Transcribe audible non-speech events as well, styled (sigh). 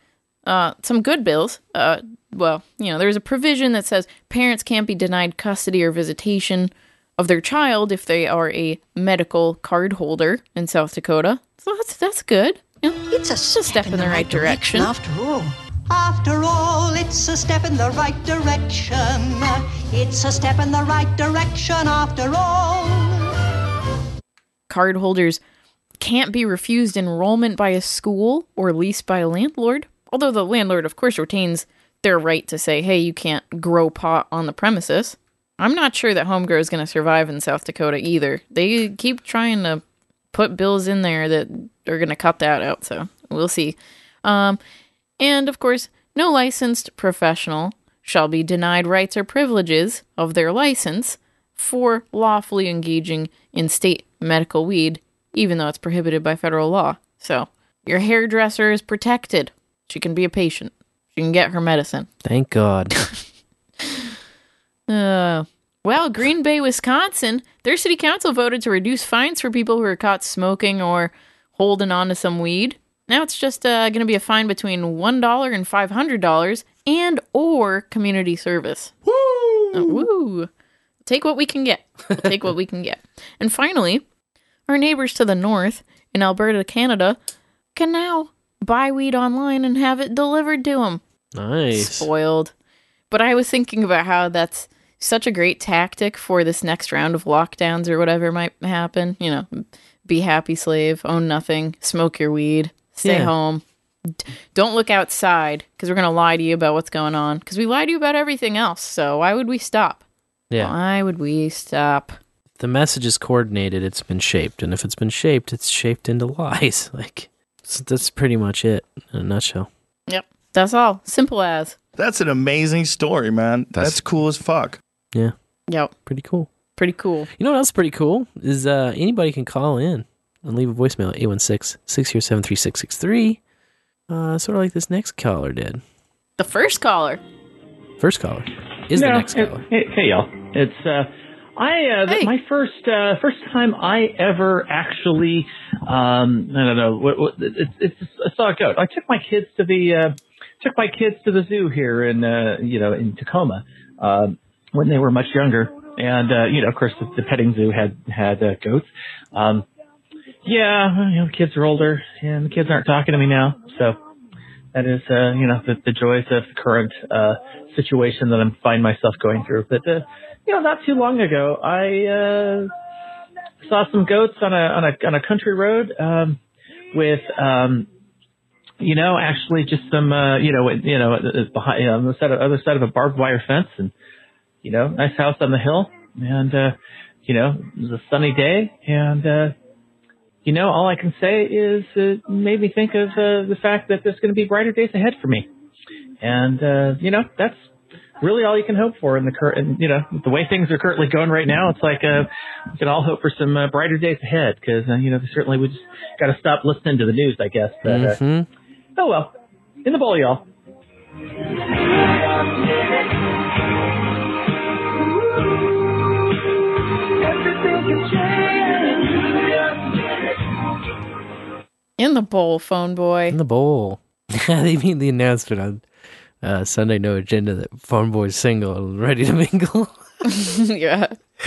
uh, some good bills. Uh, well, you know, there's a provision that says parents can't be denied custody or visitation of their child if they are a medical card holder in South Dakota. So that's that's good. You know, It's a a step in the right direction. After all. After all, it's a step in the right direction. It's a step in the right direction after all. Card holders can't be refused enrollment by a school or leased by a landlord, although the landlord, of course, retains their right to say, hey, you can't grow pot on the premises. I'm not sure that Homegrow is going to survive in South Dakota either. They keep trying to put bills in there that are going to cut that out, so we'll see. Um, and of course, no licensed professional shall be denied rights or privileges of their license for lawfully engaging in state medical weed, even though it's prohibited by federal law. So, your hairdresser is protected. She can be a patient. She can get her medicine. Thank God. (laughs) Uh, well, Green Bay, Wisconsin, their city council voted to reduce fines for people who are caught smoking or holding on to some weed. Now it's just uh, going to be a fine between one dollar and five hundred dollars, and or community service. Woo! woo! Take what we can get. We'll take what we can get. (laughs) And finally, our neighbors to the north in Alberta, Canada, can now buy weed online and have it delivered to them. Nice. Spoiled. But I was thinking about how that's such a great tactic for this next round of lockdowns or whatever might happen. You know, be happy slave, own nothing, smoke your weed, stay Yeah. home. D- Don't look outside because we're going to lie to you about what's going on because we lie to you about everything else. So why would we stop? Yeah. Why would we stop? the message is coordinated, it's been shaped. And if it's been shaped, it's shaped into (laughs) lies. Like, that's pretty much it in a nutshell. Yep. That's all. Simple as. That's an amazing story, man. That's, cool as fuck. Yeah. Yep. Pretty cool. Pretty cool. You know what else is pretty cool? Is uh, anybody can call in and leave a voicemail at 816 607 3663. Uh, sort of like this next caller did. The first caller. First caller is the next hey- caller. Hey, hey y'all. It's uh, I uh, th- my first uh, first time I ever actually um, I don't know what, what it's it's I saw a goat. I took my kids to the uh, took my kids to the zoo here in uh, you know in Tacoma um, when they were much younger, and uh, you know of course the, the petting zoo had had uh, goats. Um, yeah, you know, the kids are older, and the kids aren't talking to me now, so that is, uh, you know, the, the joys of the current uh, situation that I'm find myself going through. But uh, you know, not too long ago, I uh, saw some goats on a on a on a country road um, with, um, you know, actually just some, uh, you know, you know, uh, behind you know, on the side of, other side of a barbed wire fence, and you know, nice house on the hill, and uh, you know, it was a sunny day, and uh, you know, all I can say is it made me think of uh, the fact that there's going to be brighter days ahead for me. And, uh, you know, that's really all you can hope for in the current, you know, the way things are currently going right now. It's like, uh, we can all hope for some uh, brighter days ahead because, uh, you know, certainly we just got to stop listening to the news, I guess. But, uh, Mhm. Oh well, in the bowl, y'all. In the bowl, phone boy. In the bowl. (laughs) they made the announcement on uh, Sunday No Agenda that Phone Boy's single and ready to mingle. (laughs) yeah.